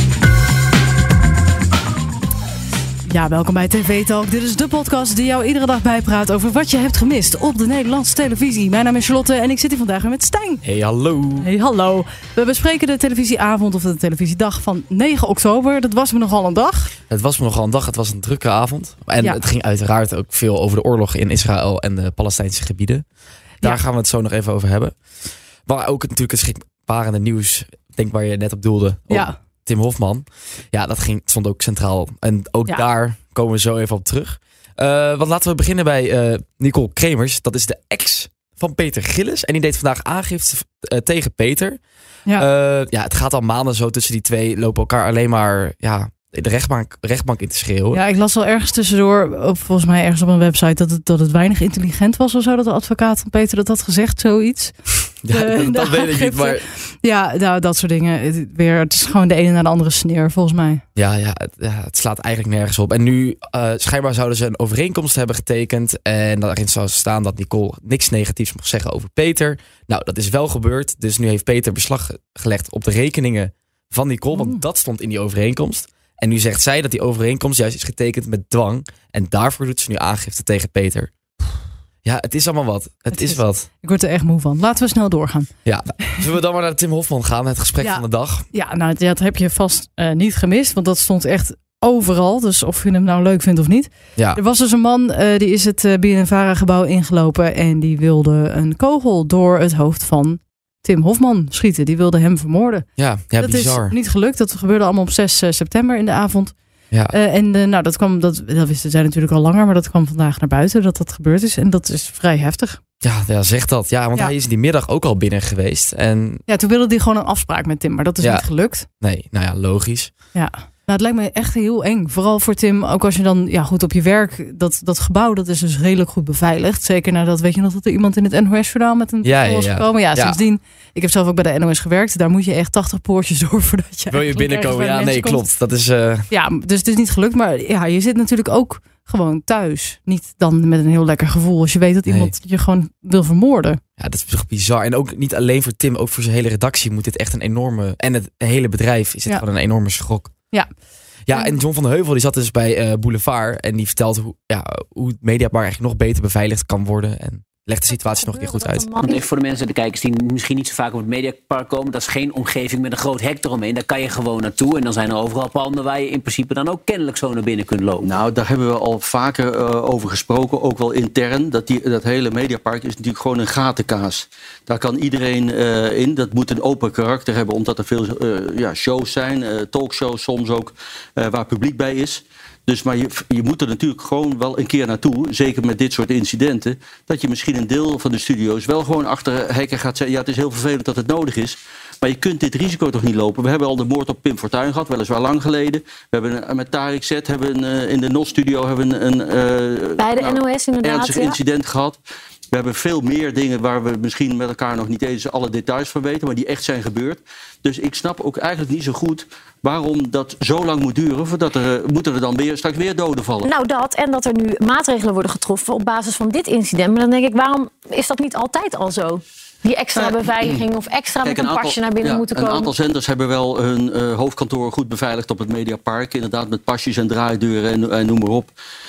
Ja, welkom bij TV Talk. Dit is de podcast die jou iedere dag bijpraat over wat je hebt gemist op de Nederlandse televisie. Mijn naam is Charlotte en ik zit hier vandaag weer met Stijn. Hey, hallo. Hey, hallo. We bespreken de televisieavond of de televisiedag van 9 oktober. Dat was me nogal een dag. Het was me nogal een dag. Het was een drukke avond. En Ja. het ging uiteraard ook veel over de oorlog in Israël en de Palestijnse gebieden. Daar Ja. gaan we het zo nog even over hebben. Maar ook natuurlijk het schrikbarende nieuws. Denk waar je net op doelde. Ja. Tim Hofman. Ja, dat ging, stond ook centraal. En ook Ja. daar komen we zo even op terug. Eh, want laten we beginnen bij eh, Nicole Kremers. Dat is de ex van Peter Gillis. En die deed vandaag aangifte eh, tegen Peter. Ja. Ja, het gaat al maanden zo tussen die twee. Lopen elkaar alleen maar ja, de rechtbank, rechtbank in te schreeuwen. ja, ik las al ergens tussendoor, op, volgens mij ergens op een website, dat het, dat het weinig intelligent was of zo. Dat de advocaat van Peter dat had gezegd, zoiets. Ja, de- dat, de weet ik niet. Maar Ja, nou, dat soort dingen. Het, weer, het is gewoon de ene naar de andere sneer, volgens mij. ja, ja, het, ja, het slaat eigenlijk nergens op. En nu, eh, schijnbaar zouden ze een overeenkomst hebben getekend. En daarin zou staan dat Nicole niks negatiefs mag zeggen over Peter. Nou, dat is wel gebeurd. Dus nu heeft Peter beslag ge- gelegd op de rekeningen van Nicole. Want dat stond in die overeenkomst. En nu zegt zij dat die overeenkomst juist is getekend met dwang. En daarvoor doet ze nu aangifte tegen Peter. Ja, het is allemaal wat. Het, Het is is- wat. Ik word er echt moe van. Laten we snel doorgaan. Ja. Zullen we dan maar naar Tim Hofman gaan? Het gesprek Ja. van de dag. Ja, nou, dat heb je vast eh, niet gemist, want dat stond echt overal. Dus of je hem nou leuk vindt of niet. Ja. Er was dus een man, eh, die is het uh, BNNVARA-gebouw ingelopen en die wilde een kogel door het hoofd van Tim Hofman schieten. Die wilde hem vermoorden. Ja, ja dat bizar. is niet gelukt. Dat gebeurde allemaal op 6 eh, september in de avond. Ja. Eh, en eh, nou, dat kwam, dat, dat wisten zij natuurlijk al langer, maar dat kwam vandaag naar buiten dat dat gebeurd is. En dat is vrij heftig. Ja, ja, zeg dat. Ja, want Ja. hij is die middag ook al binnen geweest. En Ja, toen wilde hij gewoon een afspraak met Tim, maar dat is Ja. niet gelukt. nee, nou ja, logisch. Ja. Nou, het lijkt me echt heel eng. Vooral voor Tim, ook als je dan ja, goed op je werk. Dat, dat gebouw dat is dus redelijk goed beveiligd. Zeker nadat, weet je nog, dat er iemand in het NOS-journaal met een Ja, ja, was gekomen. Ja, Ja. sindsdien. Ik heb zelf ook bij de NOS gewerkt. Daar moet je echt 80 poortjes door voordat je. Wil je binnenkomen? Ja, nee, komt. klopt. Dat is, eh, Ja, dus het is niet gelukt. Maar ja, je zit natuurlijk ook gewoon thuis. Niet dan met een heel lekker gevoel. Als je weet dat Nee. iemand je gewoon wil vermoorden. ja, dat is toch bizar. En ook niet alleen voor Tim, ook voor zijn hele redactie moet dit echt een enorme... En het hele bedrijf is dit gewoon een enorme schok. Ja. Ja, en John van de Heuvel die zat dus bij eh, Boulevard. En die vertelt hoe, ja, hoe het Mediapark eigenlijk nog beter beveiligd kan worden. En legt de situatie nog een keer goed uit. Want even voor de mensen, de kijkers die misschien niet zo vaak op het Mediapark komen. Dat is geen omgeving met een groot hek eromheen. Daar kan je gewoon naartoe. En dan zijn er overal panden waar je in principe dan ook kennelijk zo naar binnen kunt lopen. Nou, daar hebben we al vaker eh, over gesproken, ook wel intern. Dat, die, dat hele Mediapark is natuurlijk gewoon een gatenkaas. Daar kan iedereen eh, in. Dat moet een open karakter hebben, omdat er veel eh, ja, shows zijn, eh, talkshows soms ook, eh, waar publiek bij is. Dus, maar je, je moet er natuurlijk gewoon wel een keer naartoe, zeker met dit soort incidenten, dat je misschien een deel van de studio's wel gewoon achter hekken gaat zeggen, ja het is heel vervelend dat het nodig is, maar je kunt dit risico toch niet lopen. We hebben al de moord op Pim Fortuyn gehad, weliswaar lang geleden. We hebben met Tarek Z hebben een, eh, in de NOS-studio hebben een, een eh, Bij de nou, NOS inderdaad. ernstig ja. incident gehad. We hebben veel meer dingen waar we misschien met elkaar nog niet eens alle details van weten, maar die echt zijn gebeurd. Dus ik snap ook eigenlijk niet zo goed waarom dat zo lang moet duren. Voordat er, eh, moeten er dan weer, straks weer doden vallen. Nou, dat. En dat er nu maatregelen worden getroffen op basis van dit incident. Maar dan denk ik, waarom is dat niet altijd al zo? Die extra Eh, beveiliging of extra Kijk, met een, pasje naar binnen ja, moeten Een komen. aantal zenders hebben wel hun eh, hoofdkantoor goed beveiligd op het Mediapark. Inderdaad, met pasjes en draaideuren en, en noem maar op.